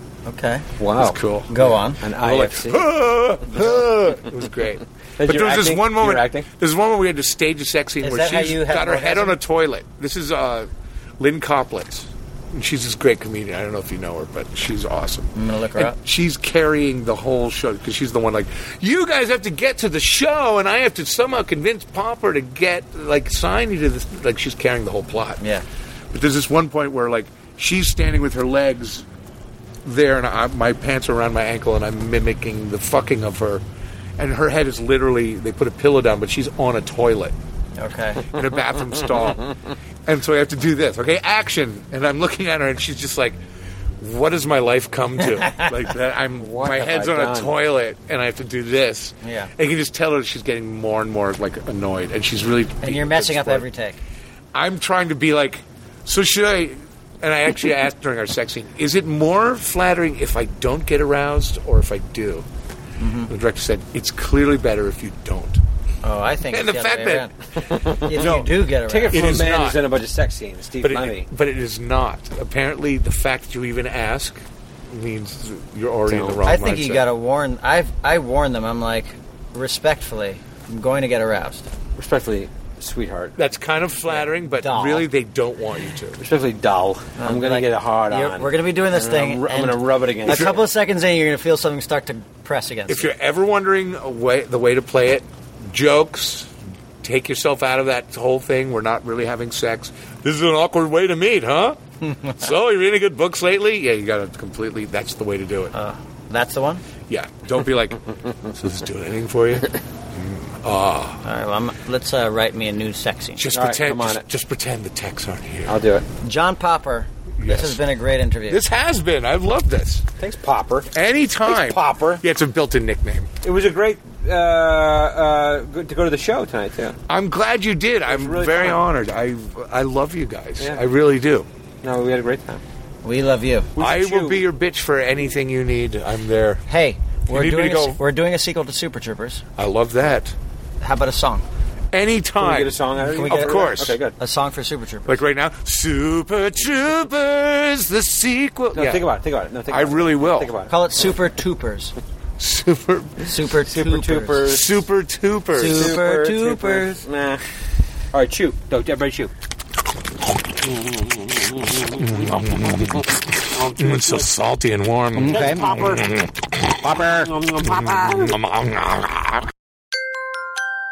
Okay. Wow, It's cool. Go on. An We're like, IFC. "Ah, ah." it was great. but you there was acting? this one You were moment. acting? There's one moment we had to stage a sex scene Is where that how she's you had got an her head on orgasm? a toilet. This is uh, Lynn Coplitz. And she's this great comedian. I don't know if you know her, but she's awesome. I'm gonna look her And up. She's carrying the whole show because she's the one like, you guys have to get to the show, and I have to somehow convince Popper to get like sign you to this. Like she's carrying the whole plot. Yeah. But there's this one point where like she's standing with her legs there, and I, my pants are around my ankle, and I'm mimicking the fucking of her, and her head is literally they put a pillow down, but she's on a toilet Okay. in a bathroom stall. And so I have to do this, okay? Action. And I'm looking at her, and she's just like, "What does my life come to? like that? I'm What my have head's I on done? a toilet, and I have to do this. Yeah. And you can just tell her she's getting more and more like annoyed, and she's really And you're messing up every everything. take. I'm trying to be like, so should I? And I actually asked during our sex scene, is it more flattering if I don't get aroused or if I do? Mm-hmm. The director said, it's clearly better if you don't. Oh, I think. And it's the other way fact around. if you do get around, Take it from It a is man not. who's in a bunch of sex scenes, Steve But Lemmy. it, but it is not. Apparently, the fact that you even ask means you're already in the wrong I think you mindset. gotta warn. I've I warn them. I'm like, respectfully, I'm going to get aroused. Respectfully, sweetheart. That's kind of flattering, but Dull. really, they don't want you to. Respectfully, doll. I'm gonna like, get a hard you're- on. we're gonna be doing this I'm gonna thing ru- I'm and- gonna rub it against. a you. couple of seconds in, you're gonna feel something start to press against. If you. you're ever wondering a way, the way to play it, jokes, take yourself out of that whole thing. We're not really having sex. This is an awkward way to meet, huh? so, you read any good books lately? Yeah, you got to completely, that's the way to do it. Uh. That's the one. yeah. Don't be like, so this is doing anything for you? All right. Well, I'm, let's uh, write me a new sex scene. Just All right, pretend come on just, it. just pretend the texts aren't here. I'll do it. John Popper. This Yes. has been a great interview. This has been. I've loved this. Thanks, Popper. Anytime. It's Popper. Yeah, it's a built in nickname. It was a great uh, uh, good to go to the show tonight too. I'm glad you did. I'm really very fun. honored. I I love you guys. Yeah. I really do. No, we had a great time. we love you. I should will you- be your bitch for anything you need. I'm there. Hey, we're need me doing to a, go- we're doing a sequel to Super Troopers. I love that. How about a song? Can we Anytime. get a song out of Can we you? get Of it? course. Okay, good. A song for Super Troopers. Like right now, Super Troopers, the sequel. No, Yeah. think about it. Think about it. No, think I about it. really will. Think about it. Call it Super Troopers. Super Super Super Troopers. Troopers. Super Troopers. Super Troopers. Troopers. Nah. All right, chew. No, everybody chew. Mm, it's so salty and warm.